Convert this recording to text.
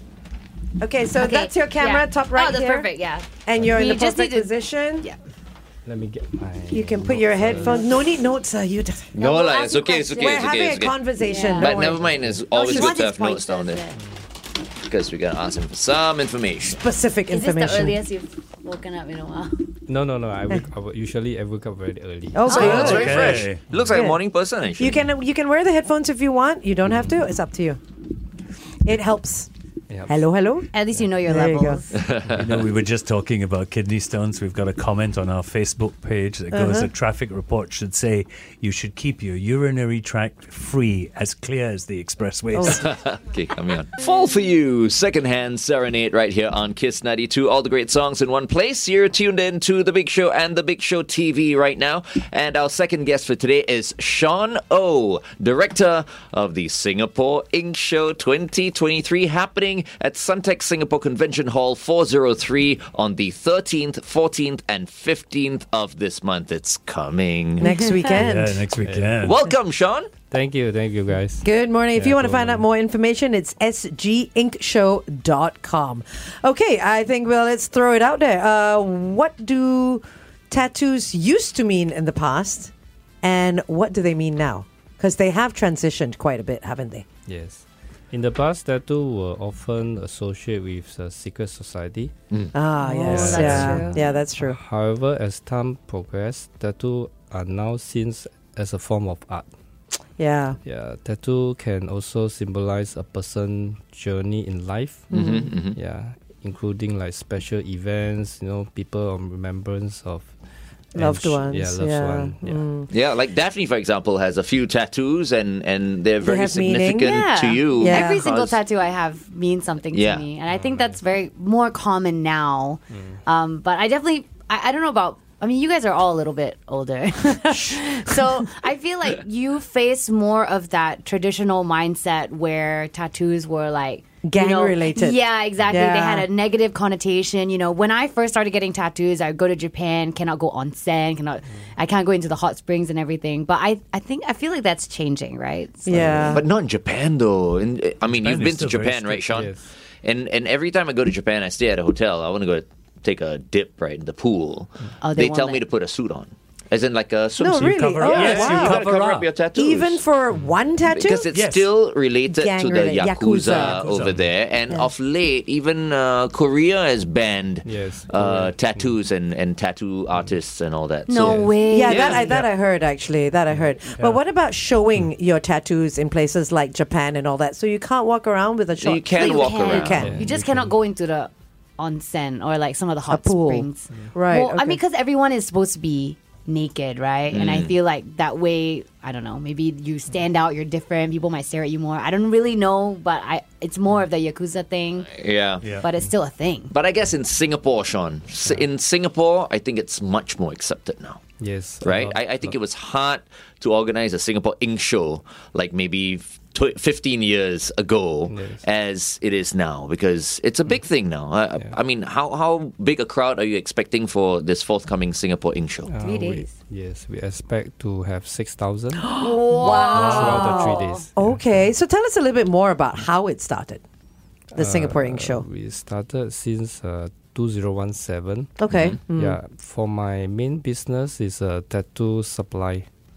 Okay, so Okay, that's your camera, yeah. top right Oh, that's here, perfect. Yeah. and you're in You the just perfect need to- position. Yeah. Let me get my. You can put your headphones. No need notes, sir. You. Just... No, No, we'll like, ask it's you okay, it's questions. okay, We're it's having okay, a it's okay. conversation. Yeah. don't But never worry. mind, it's Oh, always she good wants to his have notes points. down that's there it. because we gotta ask him for some information. Specific Is this information. the earliest you've woken up in a while? No, no, no. I, wake, I wo- usually I wake up very early. Oh, So good. it's very Okay. fresh. Looks like Good. a morning person actually. You can you can wear the headphones if you want. You don't have to. It's up to you. It helps. Yeah. Hello, hello. At least you know your There you go. levels. You know, we were just talking about kidney stones. We've got a comment on our Facebook page that goes: a traffic report should say you should keep your urinary tract free, as clear as the expressways. Okay, coming on. Fall for You, secondhand serenade right here on Kiss 92. All the great songs in one place. You're tuned in to The Big Show and The Big Show TV right now. And our second guest for today is Sean O, director of the Singapore Ink Show 2023 happening at Suntec Singapore Convention Hall 403 on the 13th, 14th, and 15th of this month. It's coming. Next weekend. yeah, next weekend. Welcome, Sean. Thank you, thank you guys. Good morning. if Yeah, you want to good find out more information, it's sginkshow.com. Okay, I think, well, let's throw it out there. Uh, what do tattoos used to mean in the past, and what do they mean now? Because they have transitioned quite a bit, haven't they? Yes. In the past, tattoo were often associated with the secret society. Ah, yes. Oh, that's yeah. true. yeah, that's true. However, as time progressed, tattoo are now seen as a form of art. Yeah. Yeah, tattoo can also symbolize a person's journey in life. Mm-hmm, Yeah, including like special events, you know, people on remembrance of and Loved sh- ones. Yeah, loved yeah. one. Yeah. Mm. Yeah, like Daphne, for example, has a few tattoos, and and they're very have meaning. significant to you. Yeah. Every single because- tattoo I have means something Yeah. to me, and I think that's very more common now. Mm. Um, but I definitely, I, I don't know about. I mean, you guys are all a little bit older, so I feel like you face more of that traditional mindset where tattoos were like. you Gang know- related. Yeah, exactly. They Yeah. had a negative connotation. You know, when I first started getting tattoos, I would go to Japan, cannot go onsen, cannot, I can't go into the hot springs and everything. But I, I think, I feel like that's changing, right? So- Yeah. But not in Japan, though. In, I mean, Japan you've is been to still very Japan, right, strict, Sean? yes. And and every time I go to Japan, I stay at a hotel. I want to go take a dip right in the pool. Oh, they they won't tell me let- to put a suit on, as in like a swimsuit. no, really? cover oh, up. Yes, wow. You gotta Cover cover up. up your tattoos. Even for one tattoo? because it's Yes. still related Gang to the related. Yakuza. yakuza, Yakuza. over there, and Yeah. of late, even uh, Korea has banned Yes, uh, Korea. tattoos and, and tattoo artists and all that. No so, way. Yeah, that Yeah. I, that I heard actually. That I heard. But what about showing your tattoos in places like Japan and all that? So you can't walk around with a short. you can you walk can. around. You can. You just cannot go into the onsen or like some of the hot pool. springs. Right, Well, I okay. mean, because everyone is supposed to be naked, right? And Mm. I feel like that way, I don't know, maybe you stand out, you're different, people might stare at you more. I don't really know, but I it's more of the Yakuza thing, Yeah. Yeah. but it's still a thing. But I guess in Singapore, Sean, S in Singapore, I think it's much more accepted now. Yes. a Right? lot- I, I think it was hard to organize a Singapore ink show like maybe tw- 15 years ago Yes. Mm. as it is now because it's a big thing now. I, I- I mean, how, how big a crowd are you expecting for this forthcoming Singapore ink show? uh, Three we- days. yes, we expect to have six thousand Wow. throughout the three days. Oh, Okay, so tell us a little bit more about how it started, the Singapore Ink mm-hmm. Uh, Show. we started since uh, 2017. Okay, Mm. Yeah, for my main business is a tattoo supply.